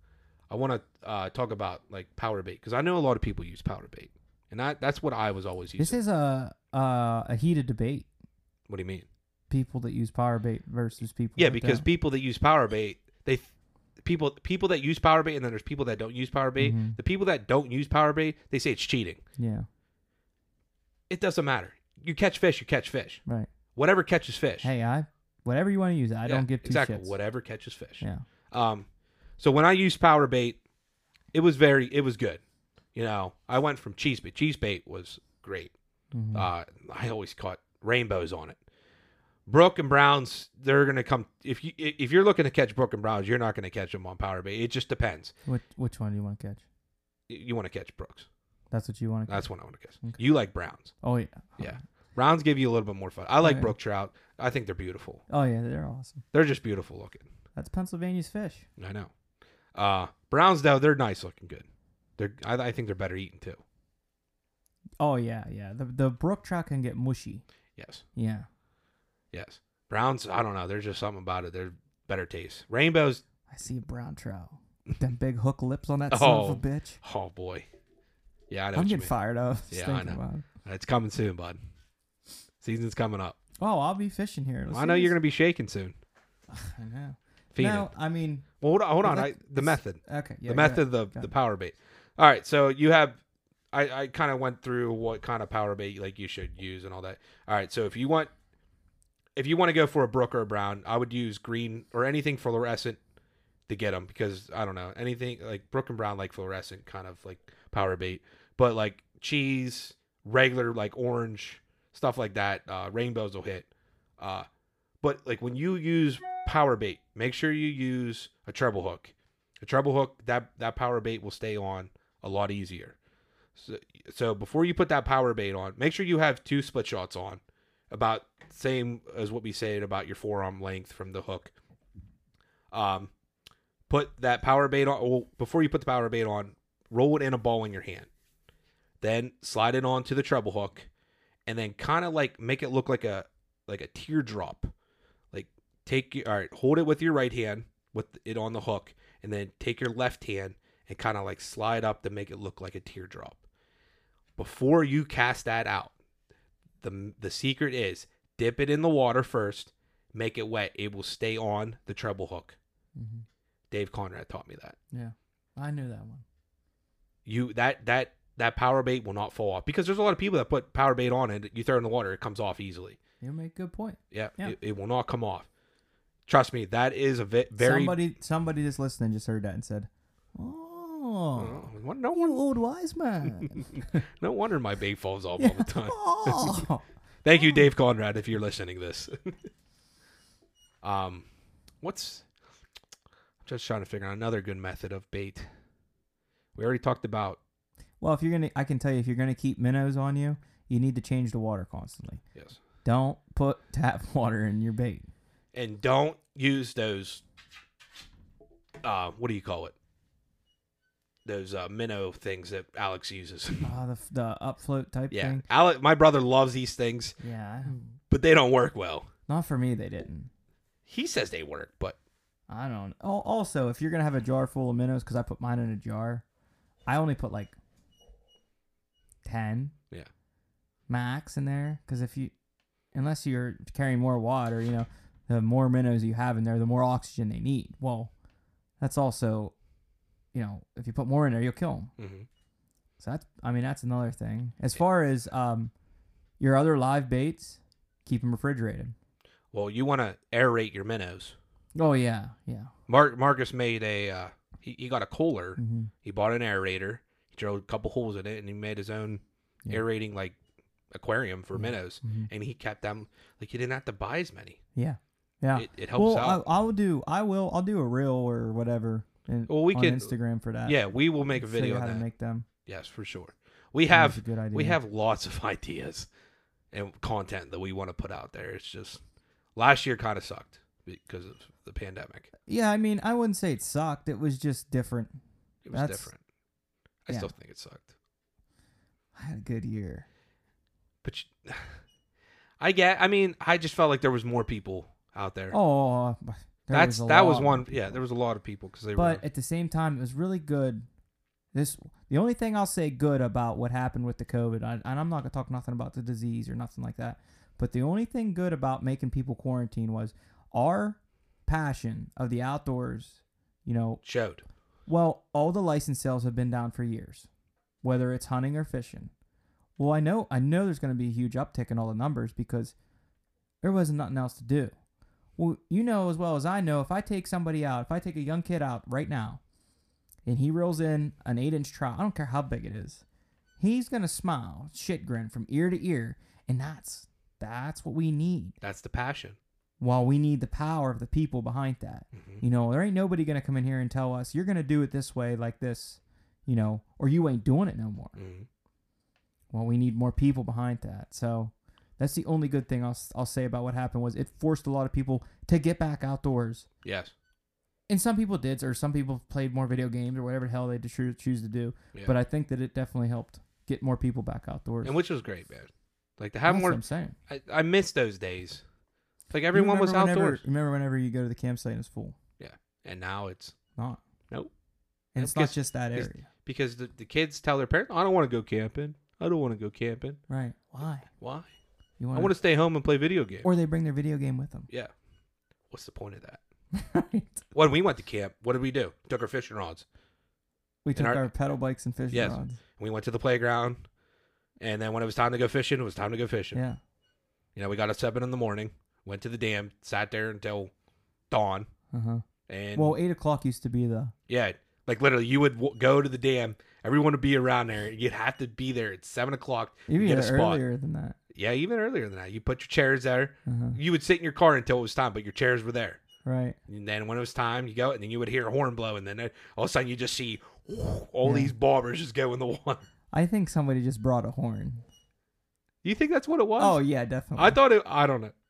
I want to uh talk about like powder bait because I know a lot of people use powder bait, and that that's what I was always using. This is a uh, a heated debate. what do you mean? People that use power bait versus people. Yeah, that because don't. people that use power bait, they people people that use power bait, and then there's people that don't use power bait. Mhm. The people that don't use power bait, they say it's cheating. yeah, It doesn't matter. You catch fish, you catch fish. right. Whatever catches fish. Hey, I whatever you want to use. I Yeah, don't give two exactly shits. whatever catches fish. Yeah, Um, so when I used power bait, it was very it was good. You know, I went from cheese bait. Cheese bait was great. Mhm. Uh, I always caught rainbows on it. Brook and Browns, they're gonna come if you if you're looking to catch Brook and Browns, you're not gonna catch them on power bait. It just depends. which which one do you want to catch? You want to catch Brooks. That's what you want to. catch. That's what I want to catch. Okay. You like Browns. Oh yeah. Yeah. Browns give you a little bit more fun. I like yeah. brook trout. I think they're beautiful. Oh yeah, they're awesome. They're just beautiful looking. That's Pennsylvania's fish. I know. Uh, Browns though, they're nice looking. Good. They're. I, I think they're better eaten too. Oh yeah, yeah. The the brook trout can get mushy. Yes. Yeah. Yes. Browns. I don't know. There's just something about it. They're better taste. Rainbows. I see a brown trout. With them big hook lips on that Oh, son of a bitch. Oh boy. Yeah, I know I'm what you getting mean. fired up. just Yeah, I thinking know. about it. It's coming soon, bud. Season's coming up. Oh, I'll be fishing here. I know you're gonna be shaking soon. gonna. I know. Feeding. Now, I mean, well, hold on. Hold Well, on. I, that- the method. okay. Yeah, the go ahead. method, the, Got the it. power bait. All right, so you have, I, I kind of went through what kind of power bait like you should use and all that. All right, so if you want, if you want to go for a brook or a brown, I would use green or anything fluorescent to get them because I don't know anything like brook and brown like fluorescent kind of like power bait, but like cheese, regular like orange stuff like that, uh, rainbows will hit. Uh, but like when you use power bait, make sure you use a treble hook. A treble hook that that power bait will stay on a lot easier. So, so before you put that power bait on, make sure you have two split shots on, about same as what we said about your forearm length from the hook. Um, put that power bait on. Well, before you put the power bait on, roll it in a ball in your hand, then slide it onto the treble hook, and then kind of like make it look like a like a teardrop. Like take your all right, hold it with your right hand with it on the hook, and then take your left hand and kind of like slide up to make it look like a teardrop. Before you cast that out, the the secret is dip it in the water first, make it wet. It will stay on the treble hook. Mhm. Dave Conrad taught me that. Yeah, I knew that one. You that that that power bait will not fall off because there's a lot of people that put power bait on and you throw it in the water, it comes off easily. You make a good point. Yeah, Yeah. It, it will not come off. Trust me, that is a ve- very. somebody somebody that's listening just heard that and said, "Oh, Oh, what- no you wonder, old wise man." no wonder my bait falls off all the time. oh. Thank you, Dave Conrad, if you're listening to this. um, what's? I'm just trying to figure out another good method of bait. We already talked about Well, if you're gonna, I can tell you, if you're gonna keep minnows on you, you need to change the water constantly. yes, Don't put tap water in your bait. and don't use those. Uh, what do you call it? Those uh, minnow things that Alex uses. Oh, the f- the upfloat type yeah, thing. Alex. My brother loves these things, Yeah, I- but they don't work well. not for me. They didn't. He says they work, but I don't. Oh, also, if you're gonna have a jar full of minnows, because I put mine in a jar, I only put like ten. Yeah. Max in there, because if you, unless you're carrying more water, you know, the more minnows you have in there, the more oxygen they need. Well, that's also, you know, if you put more in there, you'll kill them. mhm. So that's. I mean, that's another thing. As far as um, your other live baits, keep them refrigerated. well, you want to aerate your minnows. Oh yeah, yeah. Mar- Marcus made a uh, he, he got a cooler. Mm-hmm. He bought an aerator. He drilled a couple holes in it, and he made his own Yeah. aerating like aquarium for minnows. Mhm. And he kept them like he didn't have to buy as many. Yeah. Yeah. It, it helps well, out. I, I'll do. I will. I'll do a reel or whatever. In, Well, we on can- Instagram for that. yeah, we will make a uh, Show video you on how that. to make them. yes, for sure. We That's have a good idea. we have lots of ideas and content that we want to put out there. It's just last year kind of sucked because of the pandemic. Yeah, I mean, I wouldn't say it sucked. It was just different. It was That's- different. I yeah. still think it sucked. I had a good year. But you, I get. I mean, I just felt like there was more people out there. Oh, there That's was a that was lot. one. Yeah, there was a lot of people because they But were. at the same time, it was really good. This the only thing I'll say good about what happened with the COVID, I, and I'm not gonna talk nothing about the disease or nothing like that. But the only thing good about making people quarantine was our passion of the outdoors. You know, Showed. well, all the license sales have been down for years, whether it's hunting or fishing. Well, I know I know there's going to be a huge uptick in all the numbers because there wasn't nothing else to do. Well, you know as well as I know, if I take somebody out, if I take a young kid out right now, and he reels in an eight-inch trout, I don't care how big it is, he's gonna smile, shit grin from ear to ear, and that's that's what we need. That's the passion. While we need the power of the people behind that. Mhm. You know, there ain't nobody gonna come in here and tell us you're gonna do it this way, like this, you know, or you ain't doing it no more. Mhm. Well, we need more people behind that. So that's the only good thing I'll, s- I'll say about what happened was it forced a lot of people to get back outdoors, Yes. and some people did, or some people played more video games or whatever the hell they choose choose to do. Yeah. But I think that it definitely helped get more people back outdoors. and which was great, man. Like to have that's what more. I'm saying. I, I miss those days. Like You everyone was remember whenever- outdoors, remember whenever you go to the campsite and it's full? and now it's Not. Nope. And That's it's not just- just that it's- area, because the, the kids tell their parents, "I don't want to go camping. I don't want to go camping. right? Why? Why? You I want to stay home and play video games." or they bring their video game with them. yeah. What's the point of that? right. When we went to camp, what did we do? Took our fishing rods. We took our- our, pedal bikes and fishing Yes. rods. We went to the playground, and then when it was time to go fishing, it was time to go fishing. Yeah. You know, we got up seven in the morning, went to the dam, sat there until dawn, Uh huh. and Well, eight o'clock used to be the yeah, like literally, you would w- go to the dam. Everyone would be around there. You'd have to be there at seven o'clock. to even get a spot. earlier than that. Yeah, even earlier than that. You put your chairs there. Uh-huh. You would sit in your car until it was time, but your chairs were there. Right. And then when it was time, you go, and then you would hear a horn blow, and then uh, all of a sudden you just see whoo, all Yeah. these barbers just go in the water. I think somebody just brought a horn. You think that's what it was? Oh yeah, definitely. I thought it. I don't know.